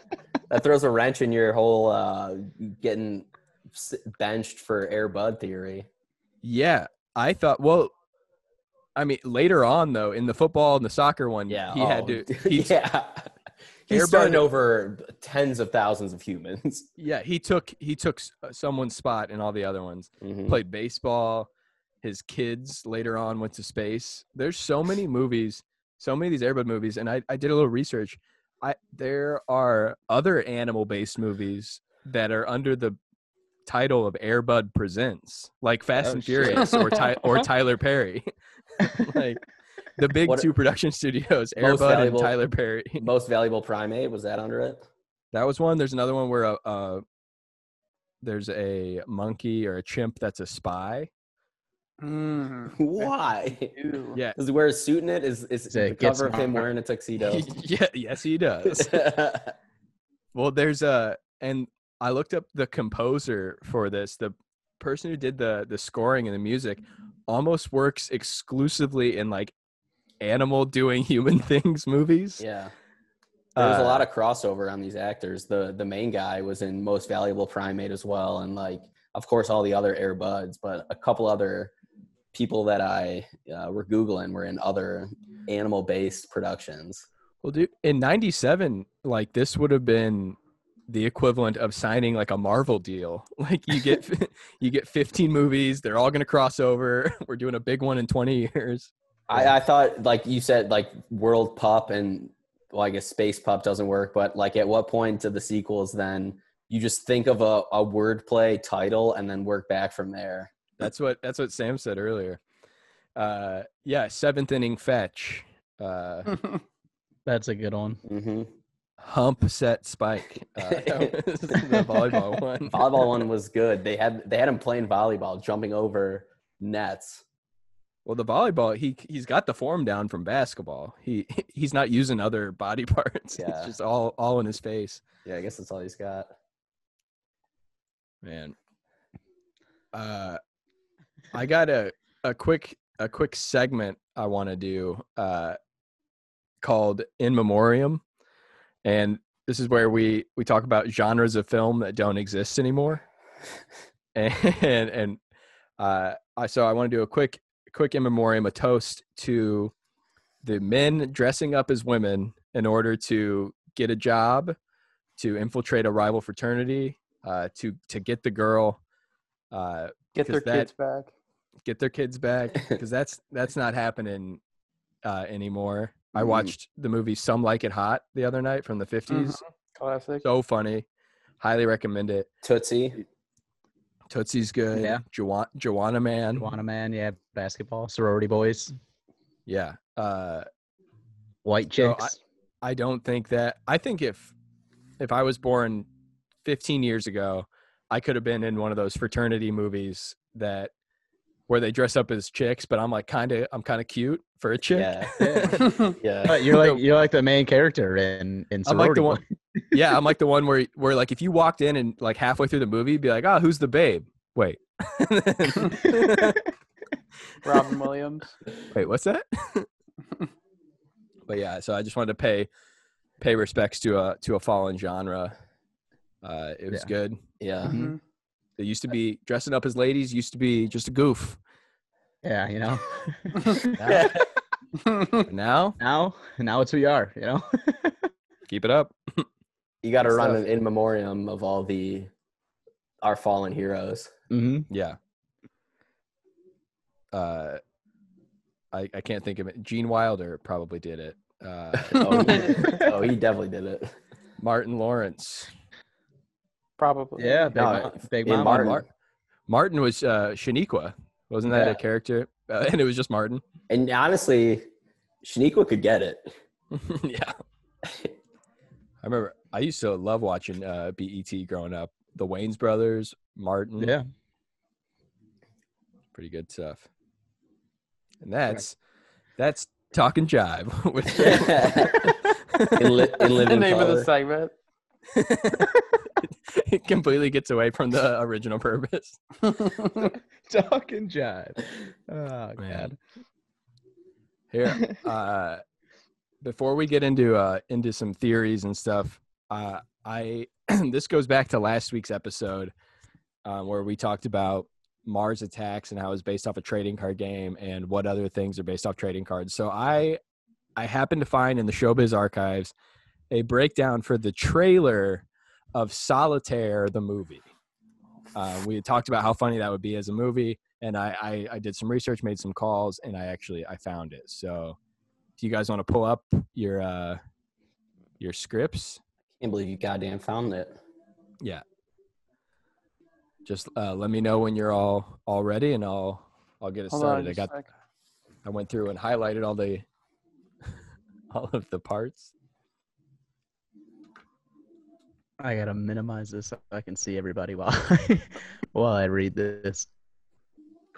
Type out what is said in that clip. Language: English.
that throws a wrench in your whole uh, getting s- benched for Air Bud theory. yeah, I thought. Well, I mean, later on though, in the football and the soccer one, Yeah, he had oh, to. He, yeah. yeah. He's Air Bud- starting over tens of thousands of humans. he took he took s- uh, someone's spot in all the other ones. Mhm. Played baseball. His kids later on went to space. There's so many movies, so many of these Airbud movies, and I, I did a little research. I there are other animal based movies that are under the title of Airbud Presents, like Fast Oh, and shit. Furious or Ty- or Tyler Perry, like the big What- two production studios, Most Airbud and valuable- Tyler Perry. Most valuable primate was that under it? That was one. There's another one where a, a there's a monkey or a chimp that's a spy. Mm, Why? ew. Yeah. Does he wear a suit in it? Is is So it the gets cover of him more- wearing a tuxedo? yeah, yes, he does. Well, there's a and I looked up the composer for this. The person who did the the scoring and the music almost works exclusively in like animal doing human things movies. yeah. There's a Uh, lot of crossover on these actors. The the main guy was in Most Valuable Primate as well, and like of course all the other Air Buds, but a couple other people that I uh, were googling were in other animal based productions. Well, dude, in '97, like this would have been the equivalent of signing like a Marvel deal. Like you get you get 15 movies. They're all gonna cross over. We're doing a big one in 20 years. I, I thought like you said like World Pup and well I guess Space Pup doesn't work, but like at what point do the sequels then you just think of a, a wordplay title and then work back from there? That's what that's what Sam said earlier. Uh, yeah, seventh inning fetch. Uh, that's a good one. Mm-hmm. hump set spike. Uh, that was the volleyball one. Volleyball one was good. They had they had him playing volleyball, jumping over nets. Well, the volleyball he he's got the form down from basketball. He he's not using other body parts. Yeah. It's just all all in his face. Yeah, I guess that's all he's got. Man. uh, I got a a quick a quick segment I want to do uh, called In Memoriam, and this is where we we talk about genres of film that don't exist anymore, and and uh, I so I want to do a quick quick In Memoriam, a toast to the men dressing up as women in order to get a job, to infiltrate a rival fraternity, uh, to to get the girl. Uh, Get their Because that- kids back. get their kids back because that's that's not happening uh, anymore. I Mm. watched the movie Some Like It Hot the other night from the 50s. Classic. So funny. Highly recommend it. Tootsie. Tootsie's good. Yeah. Joanna, Joanna Man. Juana Man, yeah, basketball, sorority boys, Yeah. Uh, white So I- chicks. I don't think that I think if if I was born 15 years ago, I could have been in one of those fraternity movies that where they dress up as chicks, but I'm like kind of I'm kind of cute for a chick. Yeah. Yeah. But you're like you're like the main character in in I'm sorority like the boys. one. yeah, I'm like the one where where like if you walked in and like halfway through the movie, be like, oh, who's the babe? Wait, Robin Williams. wait, what's that? but yeah, so I just wanted to pay pay respects to a to a fallen genre. Uh, it was Yeah. good. Yeah. Mm-hmm. Mhm. They used to be dressing up as ladies. Used to be just a goof. Yeah, you know. Now, Mm-hmm. but now, now, now it's who you are. You know. keep it up. You got to Good run stuff. an in memoriam of all the our fallen heroes. Mm-hmm. Yeah. Uh, I I can't think of it. Gene Wilder probably did it. Uh, Oh, he, did. oh, he definitely did it. Martin Lawrence. Probably. Yeah, big, No, Mo- big in Mama. Martin. Mar- Martin was uh, Shaniqua, wasn't that Yeah. a character? Uh, and it was just Martin. And honestly, Shaniqua could get it. yeah, I remember. I used to love watching uh, BET growing up. The Wayne's brothers, Martin. Yeah. pretty good stuff. And that's that's talking jive with. in, li- in That's the living name color. of the segment. it completely gets away from the original purpose. Talking jive. Oh Man. Here, uh, before we get into uh, into some theories and stuff, uh, I this goes back to last week's episode um, where we talked about Mars attacks and how it's based off a trading card game and what other things are based off trading cards. So I I happened to find in the Showbiz archives a breakdown for the trailer of Solitaire, the movie. Uh, we had talked about how funny that would be as a movie, and I, I I did some research, made some calls, and I actually I found it. So do you guys want to pull up your uh your scripts? can't believe you goddamn found it. Just uh, let me know when you're all all ready, and I'll I'll get it Hold on. started. I just a got sec. I went through and highlighted all the all of the parts. I gotta minimize this so I can see everybody while while I read this.